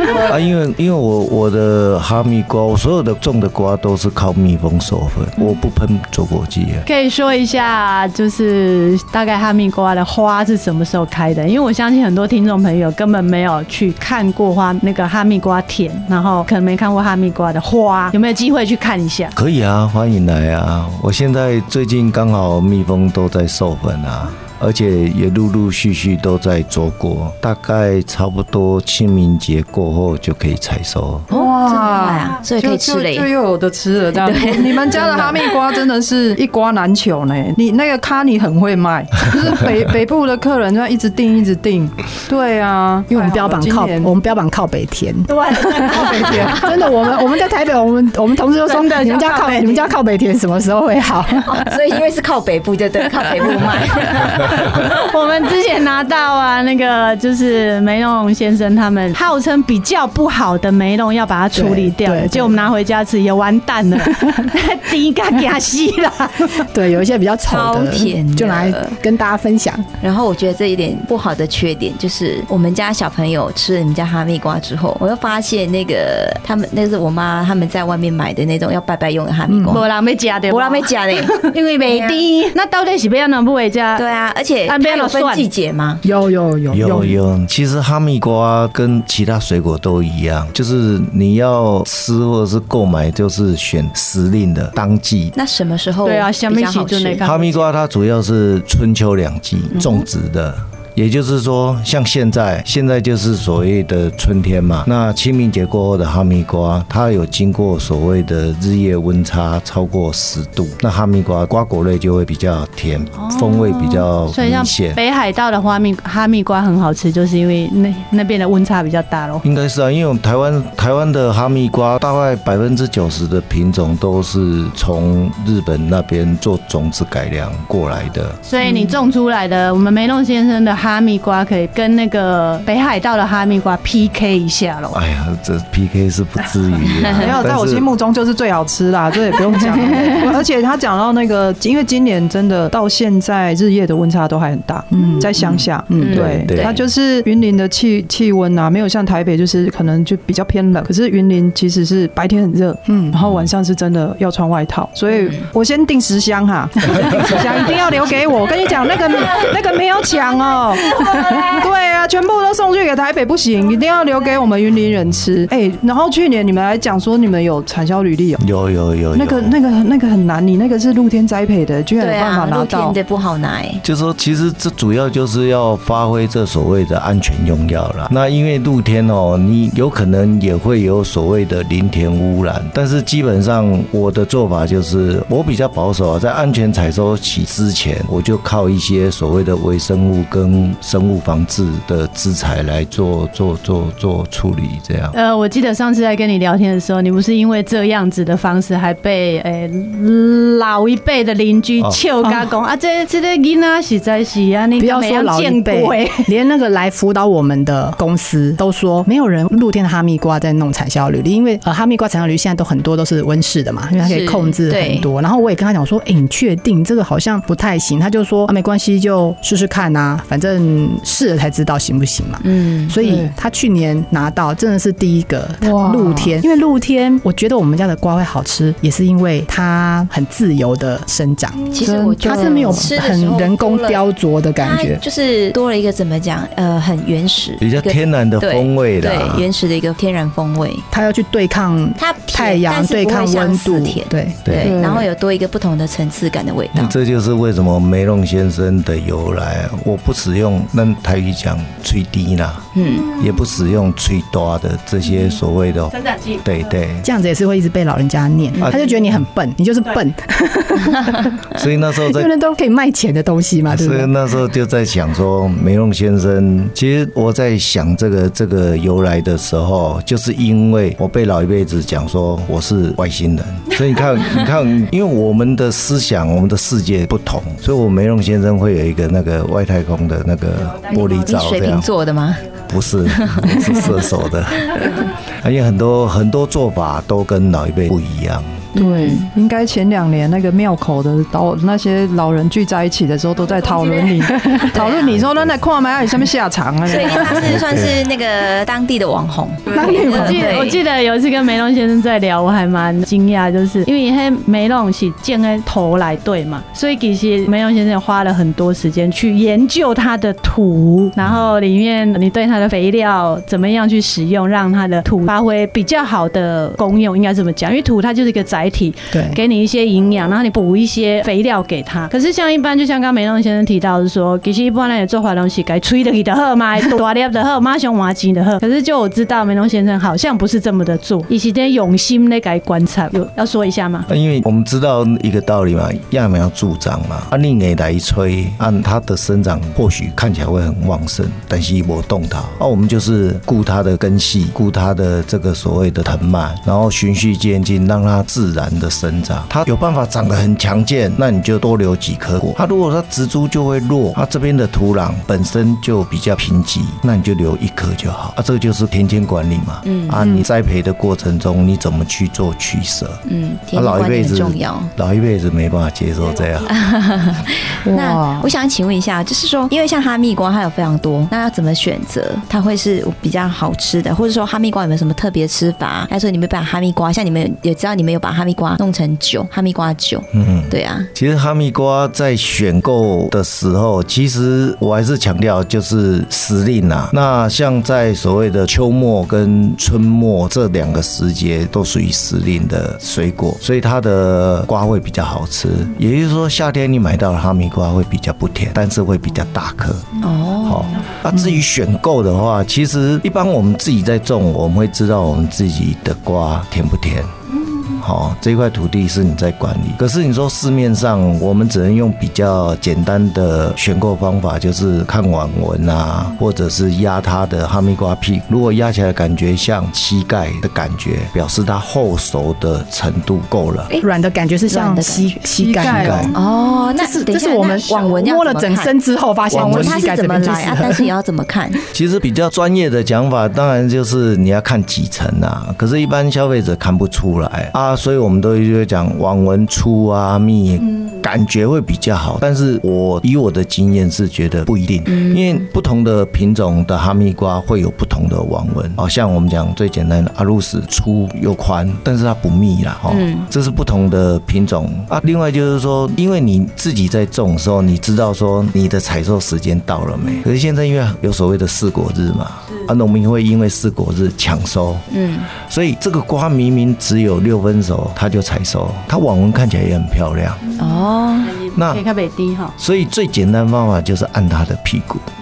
欸啊，因为因为我我的哈密瓜，我所有的种的瓜都是靠蜜蜂授粉，嗯我不喷佐果剂啊。可以说一下，就是大概哈密瓜的花是什么时候开的？因为我相信很多听众朋友根本没有去看过花那个哈密瓜田，然后可能没看过哈密瓜的花，有没有机会去看一下？可以啊，欢迎来啊！我现在最近刚好蜜蜂都在授粉啊，而且也陆陆续续都在着果，大概差不多清明节过后就可以采收。 哦，这么快啊，所以可以吃了就就耶。又有的吃了，这 样。你们家的哈密瓜真的是一瓜难求呢。 你那个咖喱很会卖，就是 北北部的客人这样一直订一直订。对啊，因为我们标榜靠，今年我们标榜靠北田，对靠北边。 真的，我们我们在台北，我们我们同事都说，真的，你们家靠你们家靠北田什么时候会好？ 哦所以因为是靠北部，就对，靠北部卖。我们之前拿到啊，那个就是梅隆先生他们号称比较不好的梅隆要把它处理掉对对，对结果我们拿回家吃也完蛋了， 第一个给它吸 了。对，有一些比较丑超的，甜的就来跟大家分享。然后我觉得这一点不好的缺点就是，我们家小朋友吃了你们家哈密瓜之后，我又发现那个他们那是我妈他们在外面买的那种要拜拜用的哈密瓜，没人要吃对吧我让没加嘞。因为没啊低，那到底是不要哪不回家？对啊，而且啊它不要有分蒜季节吗？有有有有有，其实哈密瓜跟其他水果都一样，就是你要吃或者是购买，就是选时令的当季那什么时候对啊，下比面较起好就吃？那个哈密瓜它主要是春秋两季种植的。也就是说，像现在，现在就是所谓的春天嘛。那清明节过后的哈密瓜，它有经过所谓的日夜温差超过十度，那哈密瓜瓜果类就会比较甜，风味比较所以像明显。北海道的花蜜哈密瓜很好吃，就是因为那那边的温差比较大咯。应该是啊，因为我们台湾台湾的哈密瓜大概百分之九十的品种都是从日本那边做种子改良过来的。所以你种出来的，我们梅隆先生的哈密瓜可以跟那个北海道的哈密瓜 PK 一下咯。哎呀，这 PK 是不至于啦 没有，在我但是心目中就是最好吃 啦，这也不用讲了。而且他讲到那个，因为今年真的到现在日夜的温差都还很大，嗯，在乡下，嗯，对对，对它就是云林的气气温啊，没有像台北就是可能就比较偏冷，可是云林其实是白天很热，嗯，然后晚上是真的要穿外套，所以我先订十箱哈，我先订十箱一定要留给我，我跟你讲那个那个没有抢哦，对啊，全部都送去给台北不行，一定要留给我们云林人吃。哎、然后去年你们还讲说你们有产销履历哦，有有有有那个那个那个很难，你那个是露天栽培的，居然有对办法啊，拿露到天。的不好拿哎。就说其实这主要就是要发挥这所谓的安全用药啦。那因为露天哦，你有可能也会有所谓的林田污染，但是基本上我的做法就是我比较保守啊，在安全采收期之前，我就靠一些所谓的微生物跟生物防治的资材来做做做做处理，这样。呃，我记得上次在跟你聊天的时候，你不是因为这样子的方式，还被诶、老一辈的邻居哦笑嘎讲啊，这这个囡仔实在是啊，你不要说老一见辈鬼。， 连那个来辅导我们的公司都说，没有人露天的哈密瓜在弄产销履历，因为呃哈密瓜产销履历现在都很多都是温室的嘛，因为它可以是控制很多。然后我也跟他讲说，哎、你确定这个好像不太行？他就说啊，没关系，就试试看啊，反正试了才知道行不行嘛。嗯，所以对他去年拿到真的是第一个哇露天，因为露天，我觉得我们家的瓜会好吃，也是因为它很自由的生长，其实我觉它得是没有吃的时很候人工多了雕琢的感觉它。就是多了一个怎么讲？呃，很原始，比较一个天然的啊对风味啦，对原始的一个天然风味。它要去对抗它甜太阳但是对不会抗像温死度甜，对，对对，然后有多嗯一个不同的层次感的味道。这就是为什么梅隆先生的由来。我不使用咱台语讲吹低啦，嗯，也不使用吹多的这些所谓的成长记对对，这样子也是会一直被老人家念，啊他就觉得你很笨，你就是笨，所以那时候 在因为那都可以卖钱的东西嘛，对不所对？以那时候就在想说，梅弄先生，其实我在想这个这个由来的时候，就是因为我被老一辈子讲说我是外星人，所以你看， 你看，因为我们的思想、我们的世界不同，所以我梅弄先生会有一个那个外太空的那个玻璃你罩水这瓶样。座的吗？不是， 我是射手的， 而且很多很多做法都跟老一辈不一样。对，应该前两年那个庙口的老那些老人聚在一起的时候，都在讨论你， 讨论你说那那看麦有什么下场啊？所以他是算是那个当地的网红，那你我记得我记得有一次跟梅龙先生在聊，我还蛮惊讶，就是因为迄梅龙是建在头来对嘛，所以其实梅龙先生花了很多时间去研究它的土，然后里面你对它的肥料怎么样去使用，让它的土发挥比较好的功用，应该这么讲，因为土它就是一个载体，对，给你一些营养，然后你补一些肥料给它。可是像一般，就像刚刚梅龙先生提到的说，其实一般人也做法东西，该吹的的喝嘛，大粒的喝，马上瓦吉的喝。可是就我知道，梅龙先生好像不是这么的做，以是在用心来给观察。有要说一下吗？那因为我们知道一个道理嘛，揠苗助长嘛，啊，你给来吹，按它的生长或许看起来会很旺盛，但是我动它，啊，我们就是顾它的根系，顾它的这个所谓的藤蔓，然后循序渐进，让它自然的生长。它有办法长得很强健，那你就多留几颗果。它如果它植株就会弱，它这边的土壤本身就比较贫瘠，那你就留一颗就好。啊，这个就是田间管理嘛，嗯啊，你栽培的过程中你怎么去做取舍？嗯，田他地啊老一观辈念很子重要。老一辈子没办法接受这样。 那我想请问一下，就是说，因为像哈密瓜它有非常多，那要怎么选择它会是比较好吃的，或者说哈密瓜有没有什么特别吃法？还是说你们把哈密瓜，像你们也知道你们有把哈密瓜弄成酒，哈密瓜酒，嗯，对啊，其实哈密瓜在选购的时候，其实我还是强调就是时令啊。那像在所谓的秋末跟春末这两个时节，都属于时令的水果，所以它的瓜会比较好吃。也就是说，夏天你买到的哈密瓜会比较不甜，但是会比较大颗。哦，好，那至于选购的话，其实一般我们自己在种，我们会知道我们自己的瓜甜不甜。好，这块土地是你在管理，可是你说市面上，我们只能用比较简单的选购方法，就是看网文啊，或者是压它的哈密瓜屁股。如果压起来感觉像膝盖的感觉，表示它后熟的程度够了。软的感觉是软像的感觉膝膝盖膝吗盖。哦，那这是等这一是下我们那网文要摸了怎整么看身之后，发现网我文它膝是盖这怎么边最来适啊？合但。是也要怎么 看？其实比较专业的讲法，当然就是你要看几层啊。可是，一般消费者看不出来啊，所以我们都就会讲网纹粗啊、密，感觉会比较好。但是我以我的经验是觉得不一定，因为不同的品种的哈密瓜会有不同的网纹。哦，像我们讲最简单的阿鲁斯，粗又宽，但是它不密啦。哦，这是不同的品种啊。另外就是说，因为你自己在种的时候，你知道说你的采收时间到了没？可是现在因为有所谓的试果日嘛，啊，农民会因为试果日抢收，嗯，所以这个瓜明明只有六分熟，它就采收，它网纹看起来也很漂亮。哦，那可以看北低哈，所以最简单的方法就是按它的屁股。